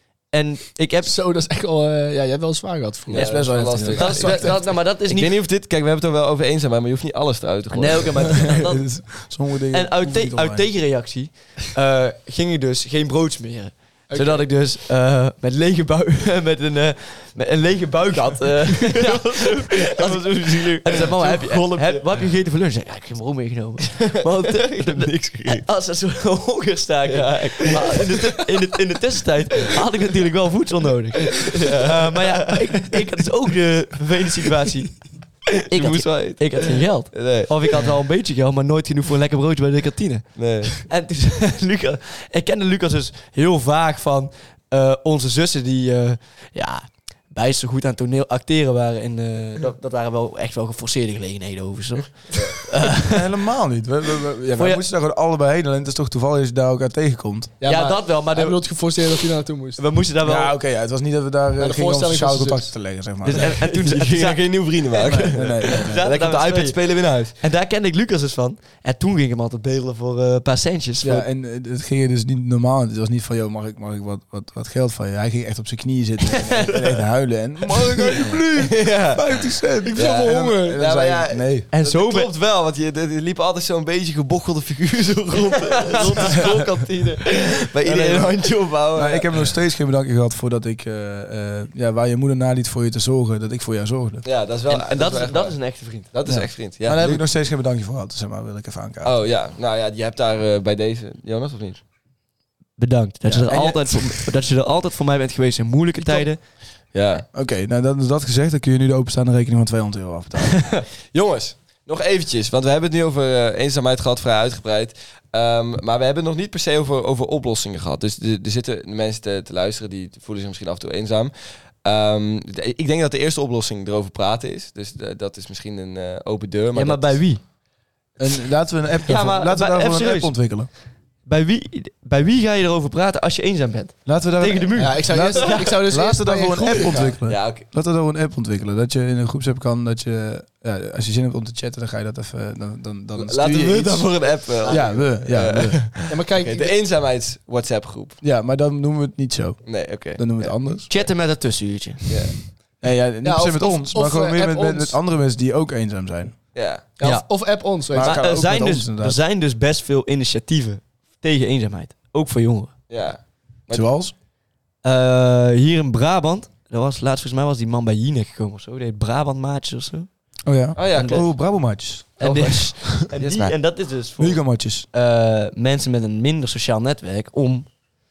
En ik heb... Zo, dat is echt wel... eh, ja, jij hebt wel zwaar gehad vroeger. Ja, dat is wel lastig. Dat is, dat, dat- nou, maar dat is Ik weet niet... niet of dit, kijk, we hebben het er wel over eenzaamheid, maar je hoeft niet alles eruit te gooien. Nee, oké, maar dat, Dus Sommige dingen... En uit, hoeven te- niet uit online. tegenreactie eh, ging ik dus geen brood smeren. Zodat ik dus eh, met, lege bui- met, een, eh, met een lege buik had. eh, ja. Dat was zo zielig. En ik zei, mama, heb je, heb, wat heb je gegeten voor lunch? Ik zei, ja, ik heb geen brood meegenomen. Want eh, niks gegeten. als er zo'n hongerstaking... Maar in, de, tu- in, de, in de tussentijd had ik natuurlijk wel voedsel nodig. Eh, maar ja, ik, ik had dus ook de vervelende situatie. Ik Je had, moest ge- wel eten. ik had geen geld. Nee, Of ik had wel een beetje geld, maar nooit genoeg voor een lekker broodje bij de kantine. nee. En toen zei Lucas, ik kende Lucas dus heel vaag van eh, onze zussen die, eh, ja, bijster goed aan toneel acteren waren. En eh, dat, dat waren wel echt wel geforceerde gelegenheden overigens. hoor. Helemaal niet. We, we- we- ja, wij je- moesten daar gewoon allebei heen. Alleen het is toch toevallig dat je daar elkaar tegenkomt. Ja, maar dat wel. Maar Hij de- bedoelt geforceerd dat hij daar naartoe moest. we moesten daar wel... Nou, Ja, oké. ja, het was niet dat we daar eh, de gingen om voorstelling sociaal was dus- contacten te leggen, zeg maar. dus, en, en toen, Je en toen ging daar zaten- geen nieuwe vrienden maken. Nee, nee, nee, nee. zaten Lekker op de daar met iPad tweeën. spelen weer naar huis. En daar kende ik Lucas dus van. En toen ging ik hem altijd bedelen voor eh, een paar centjes. Ja, Voor- en eh, het ging dus niet normaal. Het was niet van, joh, mag ik, mag ik wat, wat, wat geld van je? Hij ging echt op zijn knieën zitten en, en echt huilen. En, mag ik alsjeblieft? 50 cent. Ik heb zoveel honger. En Ja, dan maar zei ja, ik, nee. en zo dat ben- klopt wel, want je, er er liep altijd zo'n beetje gebochelde figuur zo rond, de- rond de schoolkantine. Bij iedereen een handje ophouden. Maar Nou, ik heb nog steeds geen bedankje gehad voordat ik, eh, eh, ja, waar je moeder naliet voor je te zorgen, dat ik voor jou zorgde. ja, dat is wel. En, en dat, wel is, echt dat waar. is een echte vriend. dat is Ja. echt vriend. maar Ja, daar heb ik Luc- nog steeds geen bedankje voor gehad, zeg maar, wil ik even aankaarten. Oh ja, nou ja, je hebt daar eh, bij deze. Jonas of niet? Bedankt. Dat, Ja. je er En je- altijd voor, dat je er altijd voor mij bent geweest in moeilijke tijden. Ja. Oh. Oké, nou dat is dat gezegd, dan kun je nu de openstaande rekening van 200 euro afbetalen. Jongens, nog eventjes, want we hebben het nu over eh, eenzaamheid gehad, vrij uitgebreid. Ehm, maar we hebben het nog niet per se over, over oplossingen gehad. Dus de- er zitten mensen te, te luisteren die voelen zich misschien af en toe eenzaam. Ehm, de- ik denk dat de eerste oplossing erover praten is. Dus de- dat is misschien een eh, open deur. Maar ja, maar dat- bij wie? en laten we een app, Ja, maar daarvoor- laten we bij- daarvoor even een app serieus. ontwikkelen. Bij wie, bij wie ga je erover praten als je eenzaam bent? Laten we daar Tegen de muur. Ja, ik zou, Laat- eerst, ik zou dus eerst Laten we bij daarvoor een groep app gaan. ontwikkelen. Ja, oké. Laten we dan een app ontwikkelen. Dat je in een groepsapp kan, dat je, ja, als je zin hebt om te chatten, dan ga je dat even, eh, dan, dan, dan stuur Laten je we iets. daarvoor een app. eh, Ja, we, ja, Eh, we. Ja, maar kijk, oké, de e- eenzaamheids WhatsApp groep. ja, maar dan noemen we het niet zo. Nee, oké. Dan noemen we het anders. Chatten met een tussenuurtje. Ja. Nee, ja, niet Ja, per se of- met of- ons, of, maar gewoon eh, meer app met, met, ons. met andere mensen die ook eenzaam zijn. ja. ja, Ja. Of, of app ons. Weet je. Maar Maar- kan er ook zijn, met ons, dus, er inderdaad. zijn dus best veel initiatieven tegen eenzaamheid. Ook voor jongeren. ja. Maar- Zoals? Eh, hier in Brabant, dat was, laatst volgens mij was die man bij Jinek gekomen of zo. Die heet Brabant Maatjes of zo. Oh ja. Oh ja, klopt. Oh, Brabo-matjes. En, Oh, die- nice. en, Yes, die- man. en dat is dus voor Liga-matjes. eh, mensen met een minder sociaal netwerk om